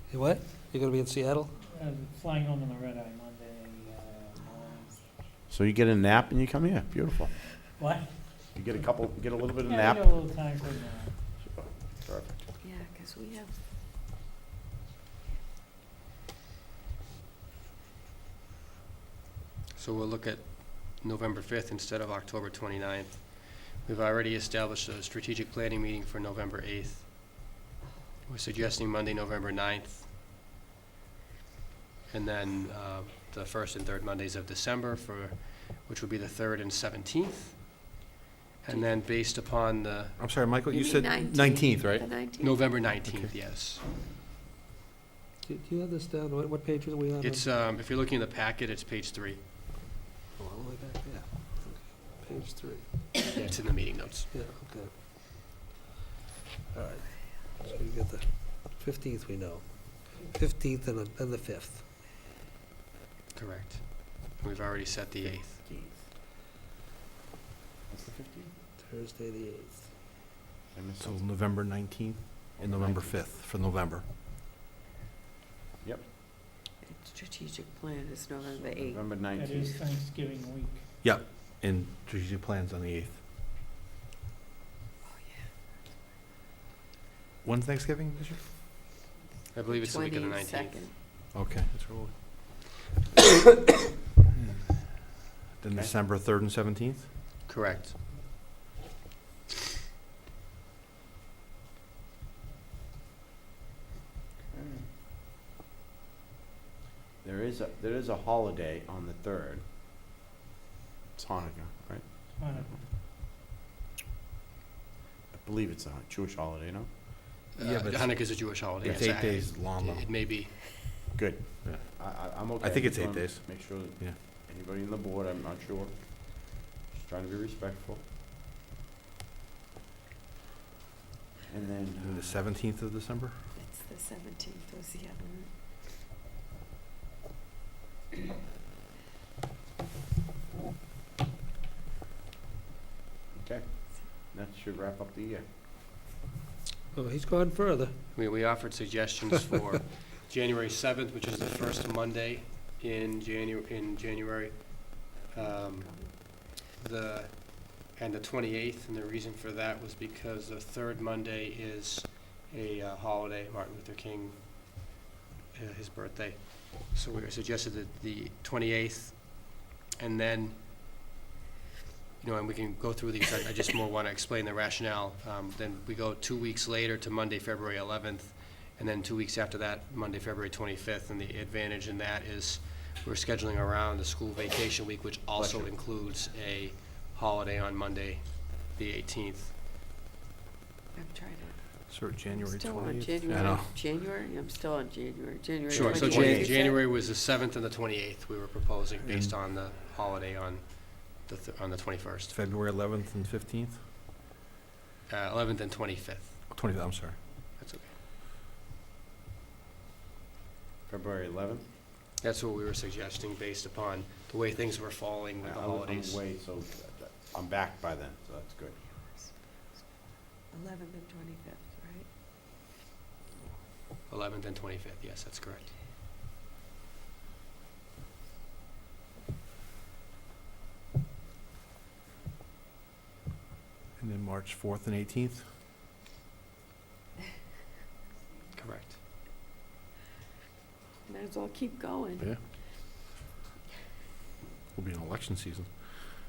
You What? You're gonna be in Seattle? Uh, Flying home on the red eye Monday, uh, morning. So you get a nap and you come here. Beautiful. What? You get a couple, get a little bit of Yeah, I nap. got a little time for now. Perfect. Yeah, because we have. So we'll look at November 5th instead of October 29th. We've already established a strategic planning meeting for November 8th. We're suggesting Monday, November 9th. And then uh, the first and third Mondays of December for, which would be the 3rd and 17th. And then based upon the I'm sorry, Michael, you mean said 19th, The right? nineteenth. November 19th, yes. Do do you have this down? What, what page are we on? It's, um, if you're looking in the packet, it's page three. Oh, all the way back, yeah. Okay. Page three. It's in the meeting notes. Yeah, okay. All right, so we got the fifteenth we know, fifteenth and the, and the fifth. Correct. We've already set the 8th. Thursday, the eighth. I missed So something. November 19th and November 5th for November. Strategic plan is November eighth. November That is nineteenth. Thanksgiving week. And strategic plans on the 8th. Oh, yeah. When's Thanksgiving this year? I believe it's the week of the 19th. 22nd. Okay. that's right. Then Okay. December 3rd and 17th? Correct. There is a, there is a holiday on the third. It's Hanukkah, right? Kind of I believe it's a Jewish holiday, no? Yeah, Uh, but it's- Hanukkah is a Jewish holiday. It's yes, eight I- days long, though. It may be. Good. Yeah. I, I, I'm okay. I think I it's just eight wanna days. Make sure that Yeah. anybody in the board, I'm not sure. Just trying to be respectful. And then. And uh, the 17th of December? It's the seventeenth was the other one. Okay, that should wrap up the year. Oh, he's gone further. We, we offered suggestions for January 7th, which is the first Monday in Janu, in January. Um, The, and the 28th, and the reason for that was because the third Monday is a uh, holiday, Martin Luther King, uh, his birthday. So we suggested that the 28th, and then, you know, and we can go through these, I I just more want to explain the rationale. Um, Then we go two weeks later to Monday, February 11th, and then two weeks after that, Monday, February 25th. And the advantage in that is we're scheduling around the school vacation week, which also Pleasure. includes a holiday on Monday, the 18th. I'm trying to. Sir, I'm January Still on 28th? January. I know. January, I'm still on January, January. Sure, so 28th, Jan- you said? January was the 7th and the 28th we were proposing, based And- on the holiday on the, th- on the 21st, February 11th and 15th? uh, 11th and 25th. 20th, I'm sorry. That's okay. February eleventh? That's what we were suggesting, based upon the way things were falling with the holidays. I'm away, so uh, I'm back by then, so that's good. Eleventh and twenty-fifth, right? 11th and 25th, yes, that's correct. And then March 4th and 18th? Correct. Might as well keep going. Yeah. Will be an election season.